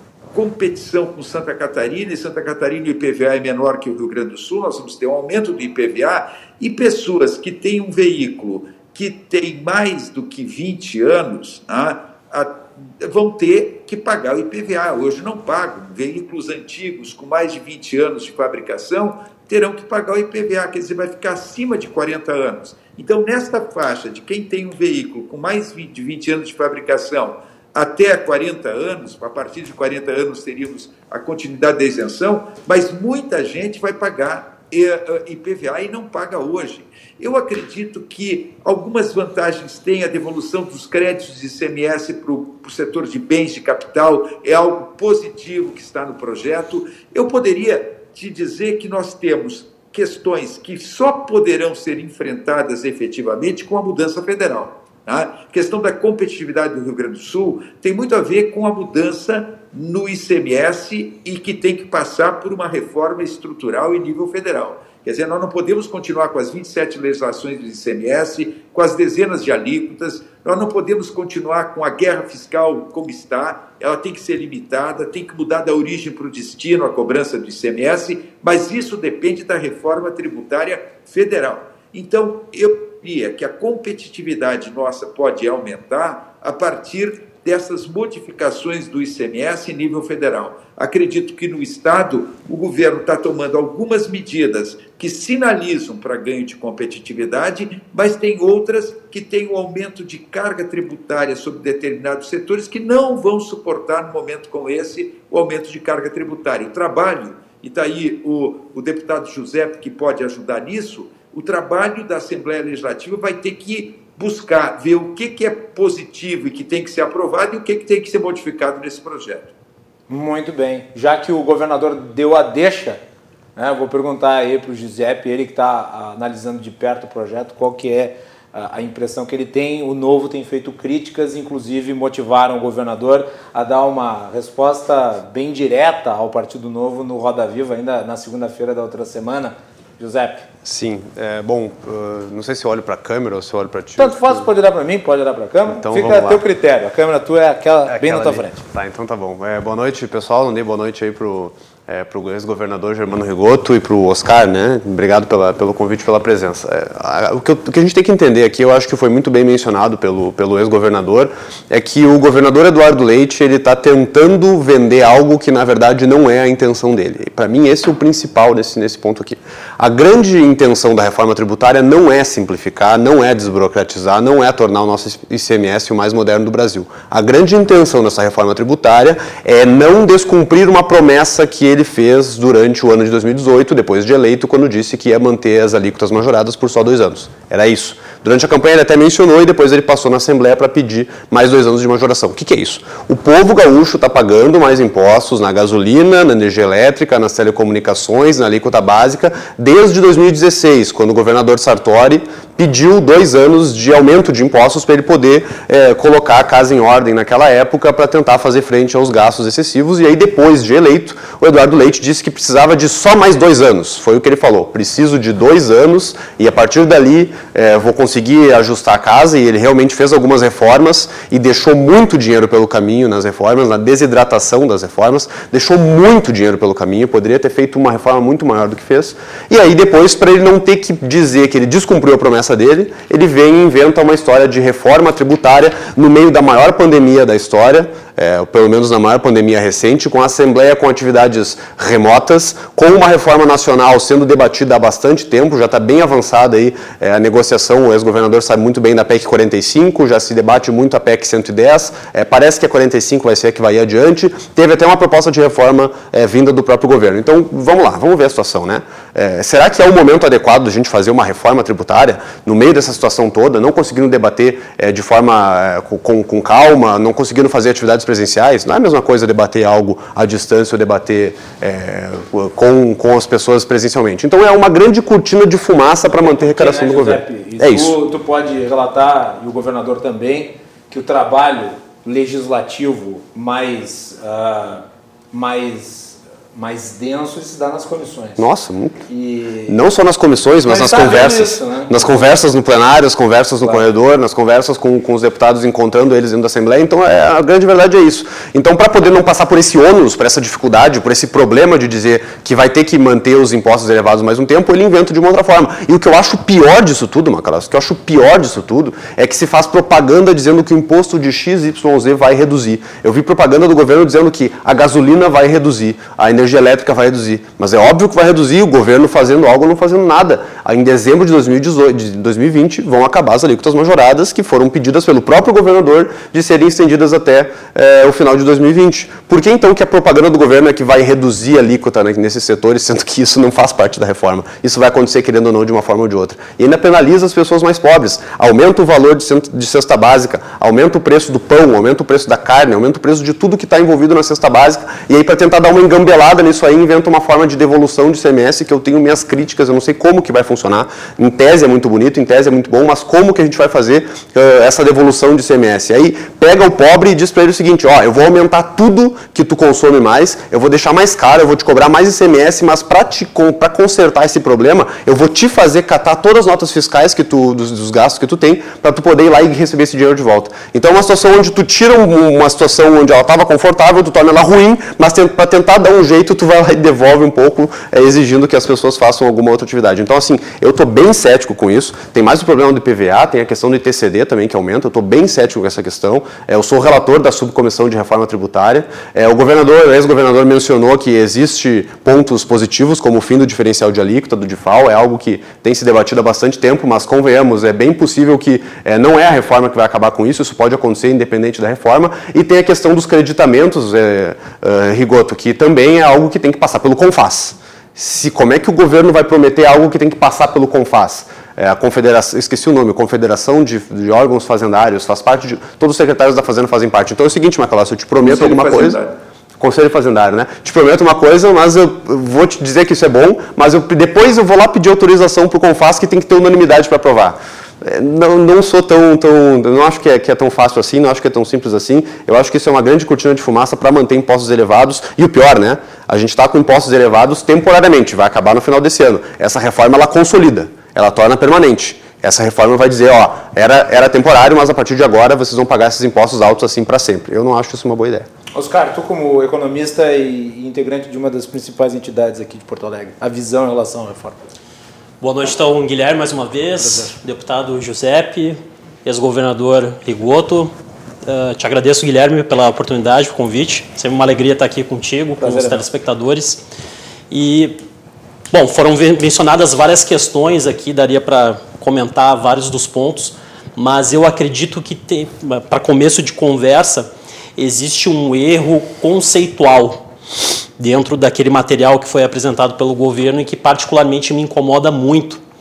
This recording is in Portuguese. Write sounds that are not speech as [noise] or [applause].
competição com Santa Catarina, e Santa Catarina o IPVA é menor que o Rio Grande do Sul, nós vamos ter um aumento do IPVA, e pessoas que têm um veículo que tem mais do que 20 anos, tá? a, vão ter que pagar o IPVA. Hoje não pagam. Veículos antigos com mais de 20 anos de fabricação terão que pagar o IPVA, quer dizer, vai ficar acima de 40 anos. Então, nesta faixa de quem tem um veículo com mais de 20 anos de fabricação até 40 anos, a partir de 40 anos teríamos a continuidade da isenção, mas muita gente vai pagar IPVA e não paga hoje. Eu acredito que algumas vantagens tem a devolução dos créditos de ICMS para o setor de bens de capital, é algo positivo que está no projeto. Eu poderia te dizer que nós temos questões que só poderão ser enfrentadas efetivamente com a mudança federal. Tá? A questão da competitividade do Rio Grande do Sul tem muito a ver com a mudança no ICMS e que tem que passar por uma reforma estrutural em nível federal. Quer dizer, nós não podemos continuar com as 27 legislações do ICMS, com as dezenas de alíquotas, nós não podemos continuar com a guerra fiscal como está, ela tem que ser limitada, tem que mudar da origem para o destino a cobrança do ICMS, mas isso depende da reforma tributária federal. Então, eu que a competitividade nossa pode aumentar a partir dessas modificações do ICMS em nível federal. Acredito que no Estado o governo está tomando algumas medidas que sinalizam para ganho de competitividade, mas tem outras que têm um aumento de carga tributária sobre determinados setores que não vão suportar, no momento como esse, o aumento de carga tributária. O trabalho, e está aí o, o deputado José que pode ajudar nisso, o trabalho da Assembleia Legislativa vai ter que buscar ver o que, que é positivo e que tem que ser aprovado e o que, que tem que ser modificado nesse projeto. Muito bem. Já que o governador deu a deixa, né, vou perguntar aí para o Giuseppe, ele que está analisando de perto o projeto, qual que é a impressão que ele tem. O Novo tem feito críticas, inclusive motivaram o governador a dar uma resposta bem direta ao Partido Novo no Roda Viva, ainda na segunda-feira da outra semana. Giuseppe. Sim, é, bom, não sei se eu olho para a câmera ou se eu olho para ti. Tanto faz, pode olhar para mim, pode olhar para a câmera. Então, Fica a teu critério. A câmera tua é aquela, é bem na tua ali. frente. Tá, então tá bom. É, boa noite, pessoal. Não dei boa noite aí pro é, para o ex-governador Germano Rigoto e para o Oscar, né? Obrigado pela, pelo convite, pela presença. É, a, o, que o, que a gente tem que entender aqui, eu acho que foi muito bem mencionado pelo, pelo ex-governador, é que o governador Eduardo Leite ele está tentando vender algo que na verdade não é a intenção dele. Para mim esse é o principal nesse, nesse ponto aqui. A grande intenção da reforma tributária não é simplificar, não é desburocratizar, não é tornar o nosso ICMS o mais moderno do Brasil. A grande intenção dessa reforma tributária é não descumprir uma promessa que ele fez durante o ano de 2018, depois de eleito, quando disse que ia manter as alíquotas majoradas por só dois anos. Era isso. Durante a campanha ele até mencionou e depois ele passou na Assembleia para pedir mais dois anos de majoração. O que, que é isso? O povo gaúcho está pagando mais impostos na gasolina, na energia elétrica, nas telecomunicações, na alíquota básica, desde 2016, quando o governador Sartori pediu dois anos de aumento de impostos para ele poder é, colocar a casa em ordem naquela época para tentar fazer frente aos gastos excessivos. E aí, depois de eleito, o Eduardo Leite disse que precisava de só mais dois anos. Foi o que ele falou. Preciso de dois anos e a partir dali é, vou conseguir ajustar a casa. E ele realmente fez algumas reformas e deixou muito dinheiro pelo caminho nas reformas, na desidratação das reformas. Deixou muito dinheiro pelo caminho. Poderia ter feito uma reforma muito maior do que fez. E aí, depois, para ele não ter que dizer que ele descumpriu a promessa dele, ele vem e inventa uma história de reforma tributária no meio da maior pandemia da história, é, pelo menos na maior pandemia recente, com a Assembleia com atividades remotas, com uma reforma nacional sendo debatida há bastante tempo, já está bem avançada aí é, a negociação, o ex-governador sabe muito bem da PEC 45, já se debate muito a PEC 110, é, parece que a 45 vai ser a que vai adiante, teve até uma proposta de reforma é, vinda do próprio governo. Então, vamos lá, vamos ver a situação, né? É, será que é o momento adequado de a gente fazer uma reforma tributária no meio dessa situação toda, não conseguindo debater é, de forma com, com calma, não conseguindo fazer atividades presenciais, não é a mesma coisa debater algo à distância ou debater é, com, com as pessoas presencialmente. Então é uma grande cortina de fumaça para manter a arrecadação do governo. é isso. Tu pode relatar, e o governador também, que o trabalho legislativo mais, uh, mais mais denso se dá nas comissões. Nossa, muito. E... não só nas comissões, mas, mas nas conversas. Isso, né? Nas conversas no plenário, as conversas no claro. corredor, nas conversas com, com os deputados encontrando eles dentro da Assembleia. Então, é, a grande verdade é isso. Então, para poder não passar por esse ônus, por essa dificuldade, por esse problema de dizer que vai ter que manter os impostos elevados mais um tempo, ele inventa de uma outra forma. E o que eu acho pior disso tudo, Macalas, o que eu acho pior disso tudo é que se faz propaganda dizendo que o imposto de XYZ vai reduzir. Eu vi propaganda do governo dizendo que a gasolina vai reduzir, a energia energia elétrica vai reduzir. Mas é óbvio que vai reduzir o governo fazendo algo ou não fazendo nada. Em dezembro de, 2018, de 2020 vão acabar as alíquotas majoradas que foram pedidas pelo próprio governador de serem estendidas até é, o final de 2020. Por que então que a propaganda do governo é que vai reduzir a alíquota né, nesses setores, [laughs] sendo que isso não faz parte da reforma? Isso vai acontecer, querendo ou não, de uma forma ou de outra. E ainda penaliza as pessoas mais pobres. Aumenta o valor de cesta básica, aumenta o preço do pão, aumenta o preço da carne, aumenta o preço de tudo que está envolvido na cesta básica. E aí, para tentar dar uma engambelada nisso aí, inventa uma forma de devolução de CMS que eu tenho minhas críticas, eu não sei como que vai funcionar. Em tese é muito bonito, em tese é muito bom, mas como que a gente vai fazer uh, essa devolução de CMS? Aí pega o pobre e diz para ele o seguinte, ó, eu vou aumentar tudo que tu consome mais, eu vou deixar mais caro, eu vou te cobrar mais ICMS, mas para para consertar esse problema, eu vou te fazer catar todas as notas fiscais que tu dos, dos gastos que tu tem, para tu poder ir lá e receber esse dinheiro de volta. Então é uma situação onde tu tira uma situação onde ela estava confortável, tu torna ela ruim, mas para tentar dar um jeito jeito tu vai lá e devolve um pouco, é, exigindo que as pessoas façam alguma outra atividade. Então, assim, eu estou bem cético com isso. Tem mais o problema do IPVA, tem a questão do ITCD também que aumenta. Eu estou bem cético com essa questão. É, eu sou relator da subcomissão de reforma tributária. É, o governador, o ex-governador mencionou que existe pontos positivos, como o fim do diferencial de alíquota, do DIFAL. É algo que tem se debatido há bastante tempo, mas convenhamos, é bem possível que é, não é a reforma que vai acabar com isso. Isso pode acontecer independente da reforma. E tem a questão dos creditamentos, é, é, Rigoto, que também é algo que tem que passar pelo CONFAS. Se, como é que o governo vai prometer algo que tem que passar pelo CONFAS? É, a confederação, esqueci o nome, Confederação de, de, Órgãos Fazendários, faz parte de. Todos os secretários da Fazenda fazem parte. Então é o seguinte, Macalós, eu te prometo Conselho alguma coisa. Conselho Fazendário, né? Te prometo uma coisa, mas eu vou te dizer que isso é bom, mas eu, depois eu vou lá pedir autorização para o CONFAS que tem que ter unanimidade para aprovar. É, não, não sou tão, tão. Não acho que é, que é tão fácil assim, não acho que é tão simples assim. Eu acho que isso é uma grande cortina de fumaça para manter impostos elevados. E o pior, né? A gente está com impostos elevados temporariamente, vai acabar no final desse ano. Essa reforma ela consolida, ela torna permanente. Essa reforma vai dizer, ó, era, era temporário, mas a partir de agora vocês vão pagar esses impostos altos assim para sempre. Eu não acho isso uma boa ideia. Oscar, tu como economista e integrante de uma das principais entidades aqui de Porto Alegre, a visão em relação à reforma? Boa noite, então, Guilherme, mais uma vez, deputado Giuseppe, ex-governador Rigoto. Uh, te agradeço, Guilherme, pela oportunidade, pelo convite. Sempre uma alegria estar aqui contigo, Prazer, com os telespectadores. E, bom, foram mencionadas várias questões aqui, daria para comentar vários dos pontos, mas eu acredito que, para começo de conversa, existe um erro conceitual dentro daquele material que foi apresentado pelo governo e que particularmente me incomoda muito,